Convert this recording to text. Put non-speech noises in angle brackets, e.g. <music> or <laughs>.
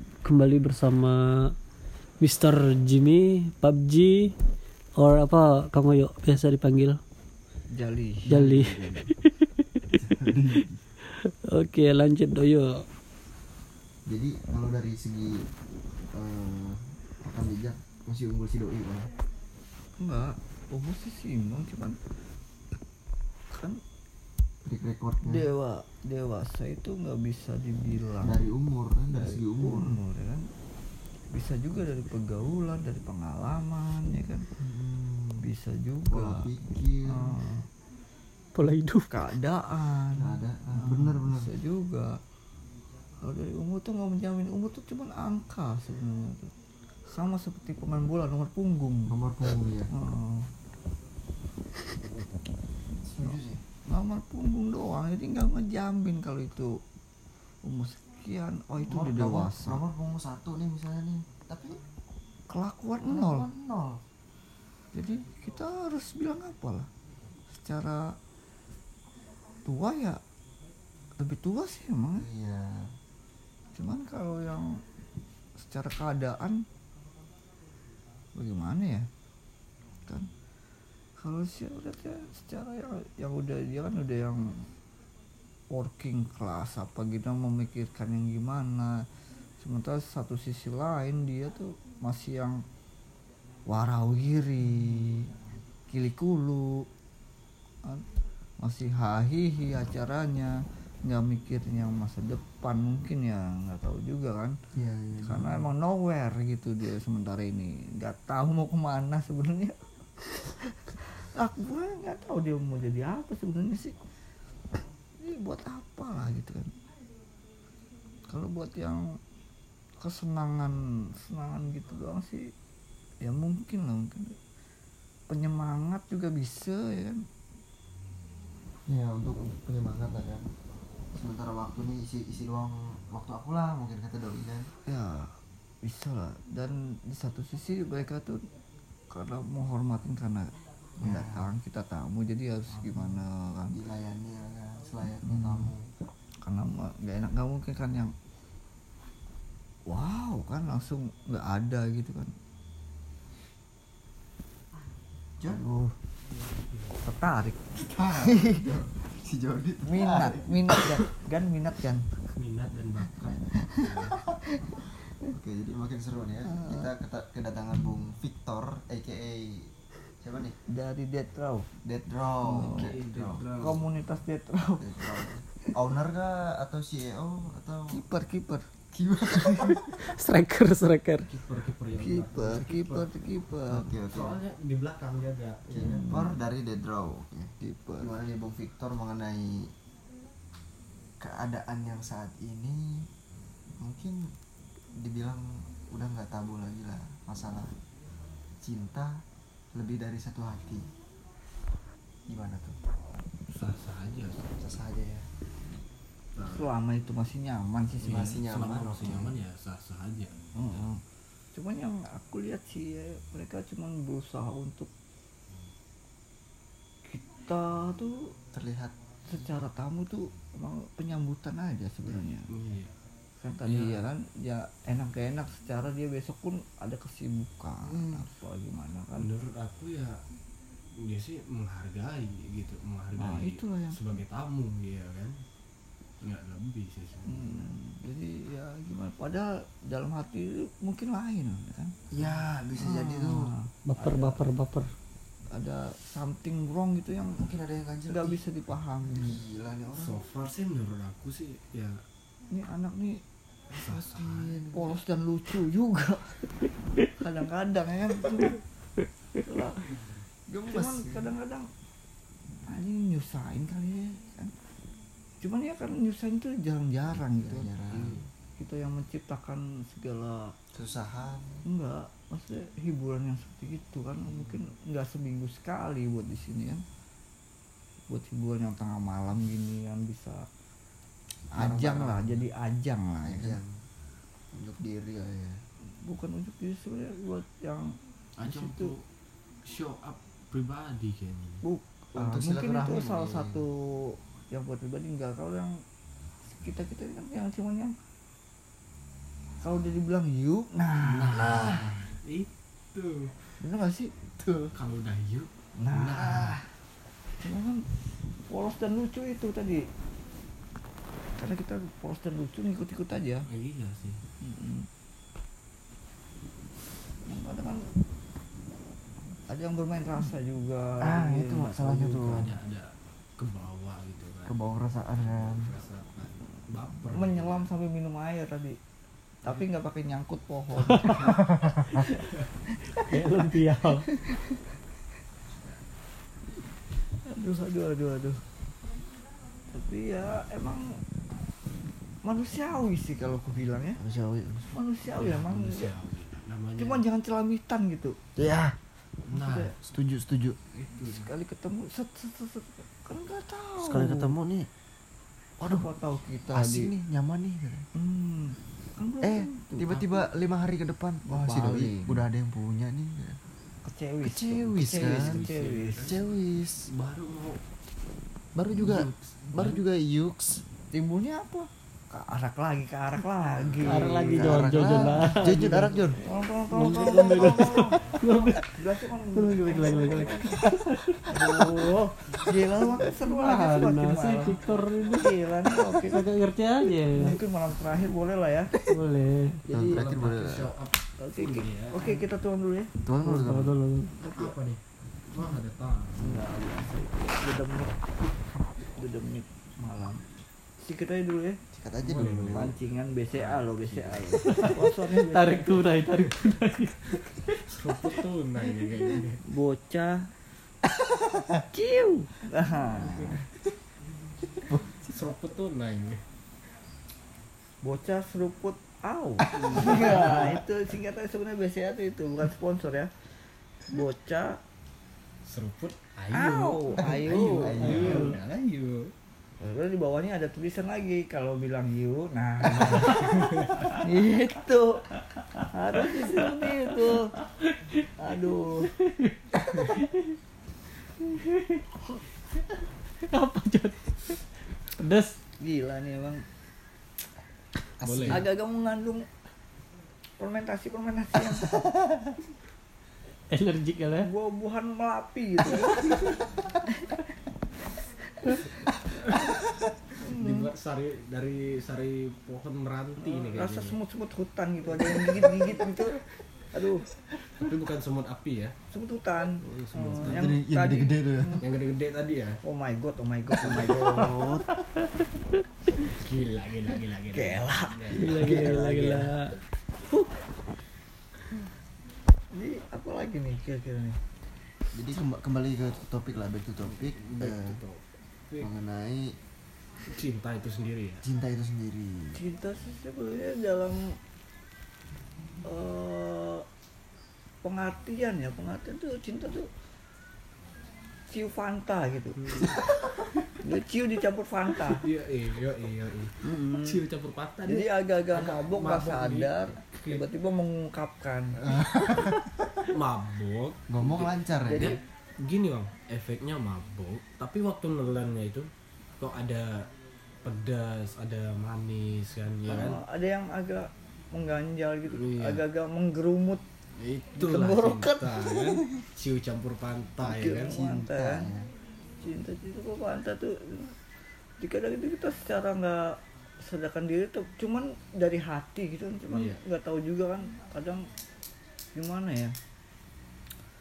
kembali bersama Mr. Jimmy, PUBG, or apa kamu yuk biasa dipanggil? Jali. Jali. <laughs> Oke, lanjut doyo. Jadi kalau dari segi eh akan bijak masih unggul si doi bang. Enggak, umur sih simbang cuman kan Track recordnya. Dewa dewasa itu nggak bisa dibilang dari umur kan? Dari, dari segi umur. umur ya kan? Bisa juga dari pergaulan dari pengalaman ya kan? Hmm, bisa pola juga pikir, Ah, Pola hidup. keadaan. Keadaan, Ah, bener-bener. bisa juga. Kalau dari umur tuh nggak menjamin umur tuh cuma angka sebenarnya tuh. Sama seperti pemain bola nomor punggung. Nomor punggung ya. Ah. Setuju sih. Nomor punggung doang jadi nggak ngejamin kalau itu umur sekian. Oh itu Nomor, udah dewasa. Nomor punggung satu nih misalnya nih, tapi kelakuan nomor nol. nol. jadi kita harus bilang apa lah secara tua ya lebih tua sih emang. Iya. cuman kalau yang secara keadaan bagaimana ya? Kan kalau sih udah kayak secara yang yang udah dia kan udah yang working class apa gitu memikirkan yang gimana. Sementara satu sisi lain dia tuh masih yang warawiri kilikulu kan? Masih hahihi acaranya nggak mikirin yang masa depan mungkin ya nggak tahu juga kan. Iya, iya. karena emang nowhere gitu dia sementara ini. Nggak tahu mau ke mana sebenarnya <laughs> aku pun nggak tahu dia mau jadi apa sebenarnya sih. Ini buat apa lah gitu kan. Kalau buat yang kesenangan senangan gitu doang sih ya mungkin lah mungkin. Penyemangat juga bisa ya kan. Ya untuk penyemangat lah kan. Sementara waktu nih isi isi doang waktu aku lah mungkin kata doi kan. ya bisa lah. Dan di satu sisi mereka tuh karena menghormatin karena mendatang kita tamu jadi harus gimana kan Dilayani lah kan selayaknya Hmm. tamu. karena nggak enak nggak mungkin kan yang wow kan langsung nggak ada gitu kan? Aduh, tertarik si Jody minat minat kan kan minat kan Minat dan bakat. Oke, jadi makin seru nih ya. Kita kedatangan Bung Victor, aka siapa nih? dari Death Row Dead Draw. Oh, Dead Draw. komunitas Death Row Dead Draw. Owner kah atau CEO atau kiper kiper <laughs> Striker, striker. kiper-kiper yang kiper kiper kiper Oke, oke. soalnya di belakang jaga Kiper dari Dead Draw. Oke. kiper Gimana nih Bung Victor mengenai keadaan yang saat ini mungkin dibilang udah nggak tabu lagi lah masalah cinta lebih dari satu hati. Gimana tuh? Sah-sah aja. Sah aja ya. Nah, selama itu masih nyaman sih sih. Masih nyaman. selama masih nyaman. ya sah-sah aja. Heeh. Cuman yang aku lihat sih ya, mereka cuman berusaha untuk kita tuh terlihat. secara tamu tuh emang penyambutan aja sebenarnya. iya Kan tadi Iya. ya kan ya enak gak enak secara dia besok pun ada kesibukan Hmm. apa gimana kan. menurut aku ya dia sih menghargai gitu Nah, menghargai itulah yang- sebagai tamu ya kan nggak lebih sih sebenarnya. Hmm, jadi ya gimana padahal dalam hati mungkin lain kan. ya bisa jadi tuh Ah, Baper, baper, baper. ada something wrong gitu yang mungkin ada yang ganjil nggak bisa dipahami. gila nih orang so far sih menurut aku sih ya Ini anak nih. Polos dan lucu juga. <laughs> Kadang-kadang ya. Cuman kadang-kadang anjing nyusahin kali ya kan. Cuman ya kan nyusahin tuh jarang-jarang gitu. Jarang-jarang. kita yang menciptakan segala kesusahan. Enggak maksudnya hiburan yang seperti itu kan mungkin enggak seminggu sekali buat di sini kan. Buat hiburan yang tengah malam gini yang bisa ajang lah jadi ajang lah ya kan? ajang. Untuk diri lah ya. Bukan untuk diri sebenarnya buat yang aja Di situ. untuk show up pribadi kayaknya. Bu ah, Untuk mungkin itu salah mungkin. satu yang buat pribadi enggak kalau yang kita kita kan yang cuman yang kalau dia dibilang yuk. Nah, nah itu. Bener gak sih? Tuh kalau udah yuk. Nah, cuma kan polos dan lucu itu tadi karena kita dan lucu ngikut-ikut aja. Iya sih. Mm-mm. kadang kan ada yang bermain rasa juga Ah, gitu. itu masalahnya tuh. ada ada. Ke bawah gitu kan. Ke bawah perasaan kan. Baper. Menyelam sampai minum air tadi. Tapi nggak pakai nyangkut pohon. <laughs> Kayak lempiau aduh aduh aduh aduh. Tapi ya emang manusiawi sih kalau aku bilang ya. Manusiawi. Manusiawi emang. Manusiawi. namanya cuman jangan celamitan gitu. Ya nah Maksudnya, setuju setuju. itu. Sekali ketemu set set set, set. kan nggak tahu. Sekali ketemu nih. Waduh. Kok tahu kita asik di nih nyaman nih hmm, kan eh tiba-tiba lima hari ke depan. Wah si doi udah ada yang punya nih. Kecewis Kecewis, kecewis, kan? kecewis. cewis baru mau baru juga Yuks. baru juga yuks. Timbulnya apa ke arak lagi ke arak lagi. Arak lagi, Ke Jon, arak Jon, Jon. Jon. Jon arak Jon. Gila lu seru lagi semakin sih Victor ini. Gila nih oke kagak ngerti aja. Mungkin malam terakhir boleh lah ya. Boleh. Jadi terakhir boleh lah. show up. Oke oke kita turun dulu ya. Tuan Tunggu tuan dulu. Apa nih? Wah ada tang enggak biasa udah demit. Udah demit. Malam sikat aja dulu ya. Sikat aja dulu. Pancingan BCA loh BCA loh sponsornya BCA. tarik tunai tarik tunai. Seruput nah gini. Bocah. <laughs> Ciu. Nah, seruput tuh nah ini bocah seruput au. Ya <laughs> itu singkatnya sebenarnya BCA itu itu bukan sponsor ya. Bocah seruput au ayo ayo ayo ayo Lalu di bawahnya ada tulisan lagi kalau bilang you, nah. <laughs> Itu harus seperti itu. Aduh, apa Jon pedes. Gila nih emang. Boleh. Agak-agak mengandung fermentasi-fermentasi. <laughs> Yang energik ya. Buah-buahan melapi gitu. <laughs> dibuat sari dari sari pohon meranti ini kayak Rasa semut-semut hutan gitu, ada yang gigit-gigit gitu. Aduh, tapi bukan semut api ya semut hutan. Oh, semut Hmm, hutan. yang Yang- gede-gede tuh ya. yang gede-gede tadi ya oh my god, oh my god, oh my god. gila gila gila gila Gila. gila gila gila gila Jadi apa lagi nih kira-kira nih? jadi kemba- kembali ke topik lah back to topik Back eh, to topic. Mengenai cinta itu sendiri ya? cinta itu sendiri. Cinta sih sebenarnya dalam eh pengertian ya. Pengertian tuh cinta tuh ciu Fanta gitu. <laughs> Dia ciu dicampur Fanta. Iya iya iya iya Mm-mm. ciu campur patah jadi agak-agak mabuk nggak sadar tiba-tiba mengungkapkan. <laughs> Mabuk ngomong lancar ya? Jadi- gini bang efeknya mabuk tapi waktu nelannya itu kok ada pedas ada manis kan ya kan eh, ada yang agak mengganjal gitu Iya. agak-agak menggerumut itulah Tenggorokan. cinta kan ciu campur pantai ya kan Ciu. Fanta, ya. ya. cinta cinta kok Fanta tuh kadang itu kita secara nggak sadarkan diri tuh cuman dari hati gitu cuman Iya. nggak tahu juga kan kadang gimana ya